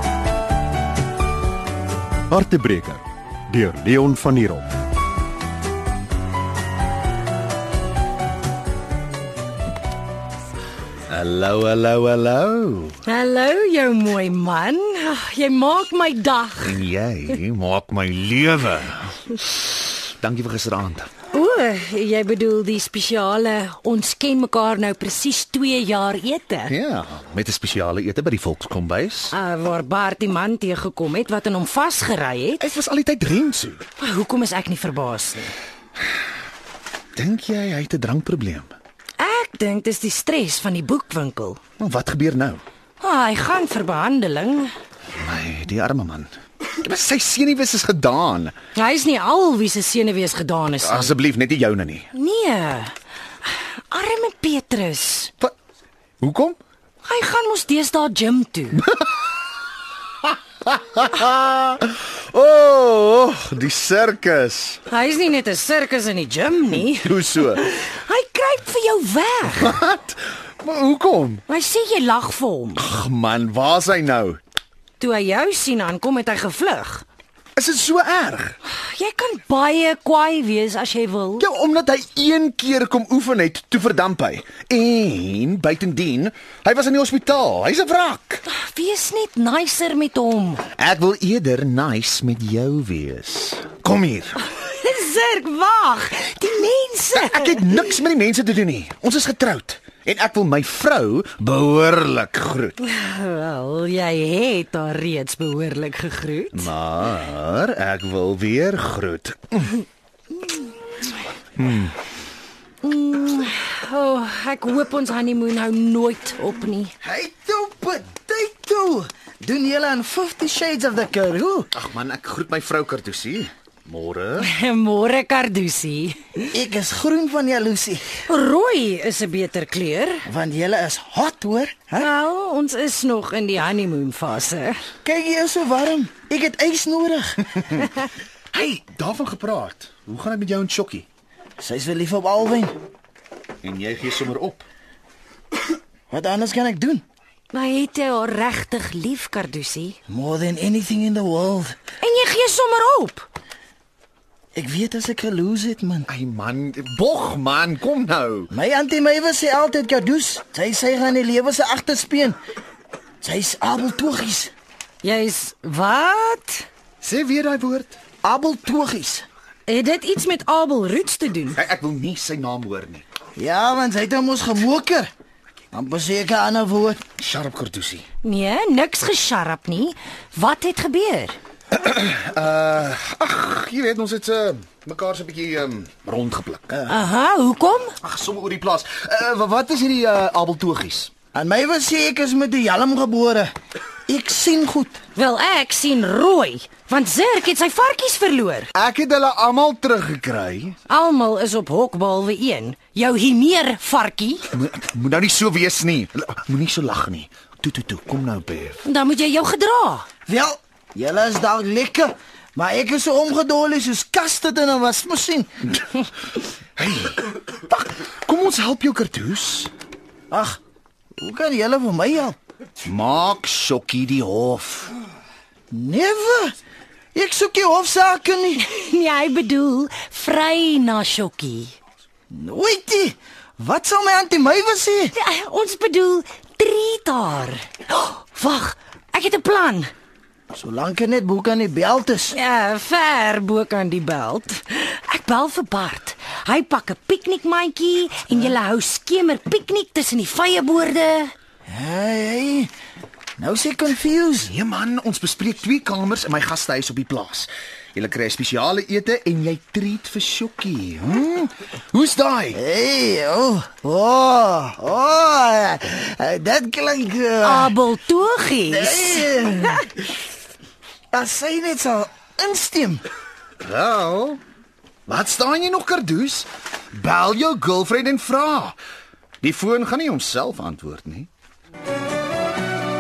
Hartebreker deur Leon Van Heerop. Hallo, hallo, hallo. Hallo jou mooi man. Ag, Jy maak my dag. En jy maak my lewe. Dankie vir gisteraand. O, jy bedoel die spesiale ons ken mekaar nou presies 2 jaar ete. Ja, met 'n spesiale ete by die Volkskombuis. Uh, waar Bart die man teëgekom het wat aan hom vasgery het. Ek was al die tyd Rensu. Maar Hoekom is ek nie verbaas nie? Dink jy hy het 'n drankprobleem? Ek dink dis die stres van die boekwinkel. Maar wat gebeur nou? Ah, hy gaan vir behandeling. My, die arme man. Maar sy senuwees is gedaan. Hy is nie al wie se senuwees gedaan is nie. Asseblief, net nie joune nie. Nee. Arme Petrus. Wat? Hoekom? Hy gaan mos deesdae gym toe. O, oh, die sirkus. Hy is nie net 'n sirkus in die gym nie. Hoe so? Hy kruip vir jou weg. Wat? Maar hoekom? Hy sê jy lag vir hom. Ag man, waar's hy nou? Toe hy jou sien aankom het hy gevlug. Is dit so erg? Jy kan baie kwaai wees as jy wil. Ja, omdat hy een keer kom oefen het, toe verdamp hy. En buitendien, hy was in die hospitaal. Hy's 'n wrak. Wees net nicer met hom. Ek wil eerder nice met jou wees. Kom hier. Zirk, wag. Die mense. Ek het niks met die mense te doen nie. Ons is getroud en ek wil my vrou behoorlik groet. Wel, jy het haar reeds behoorlik gegroet. Maar ek wil weer groet. O, oh, ek hoop ons honeymoon hou nooit op nie. Hey toe, potato. Doen julle aan 50 Shades of the Karoo? Ag man, ek groet my vrou Kartusie. Môre. Môre Kardusi. Ek is groen van jaloesie, Rooi is 'n beter kleur. want julle is hot hoor. Hè? Wel, ons is nog in die honeymoon fase. Kyk jy is so warm. Ek het ys nodig. Hey, daarvan gepraat. Hoe gaan dit met jou en Chokkie? Sy's wel lief op alwyn. En jy gee sommer op. Wat anders kan ek doen? Maar het jy haar regtig lief, Kardusi? More than anything in the world. En jy gee sommer op. Ek weet as ek geloos het man. Ai man, bog man, kom nou. My auntie Mewe sê altyd kadoes. Sy sê gaan die lewe se agterspeen. Sy's abeltoggies. Jy's wat? Sê weer daai woord. Abeltoggies. Het dit iets met Abel Roots te doen? Ek, ek wil nie sy naam hoor nie. Ja, want sy het hom ons gemoker. Dan beseker 'n ander woord. Sharp Kurtusi. Nee, niks gesharp nie. Wat het gebeur? Uh, ag, jy weet ons het uh, mekaar so 'n bietjie um, rondgepluk. Ja. Uh, Aha, hoekom? ag, sommer oor die plaas. Uh, wa- wat is hierdie uh, abeltogies? En my wil sê ek is met die jalm gebore. Ek sien goed. Wel ek sien rooi, want Zirk het sy varkies verloor. Ek het hulle almal teruggekry. Almal is op hok behalwe een, jou himeer varkie. Moet mo nou nie so wees nie. L- Moenie so lag nie. Toe toe toe, kom nou Bev. Dan moet jy jou gedra. Wel, julle is dalk lekker, maar ek is so omgedol soos kaste in 'n wasmasjien. Wag, kom ons help jou Kurtus. Ag, hoe kan julle vir my help? Maak Shokkie die hof. Never. Ek soek nie hofsaake nie. Nee, hy bedoel vry na Shokkie. Nooit nie. Wat sal my antie my wil sê? Nee, Ons bedoel treat haar. Oh, Wag, ek het 'n plan. Solank ek net boek aan die beld is. Ja, ver bo kan die beld. Ek bel vir Bart. Hy pak 'n piknikmandjie en jy hou skemer piknik tussen die vyeboorde. Hey, hey. Nou se confused. Nee man, ons bespreek twee kamers in my gastehuis op die plaas. Jy kry spesiale ete en jy treat vir Shokkie. Hm? Hoe's daai? Hey, oh. Oh, oh. eh, Dat klink uh, Abeltogies. Hey. As sy net sal instem. Wel, wat staan jy nog kardoes? Bel jou girlfriend en vra. Die foon gaan nie homself antwoord nie.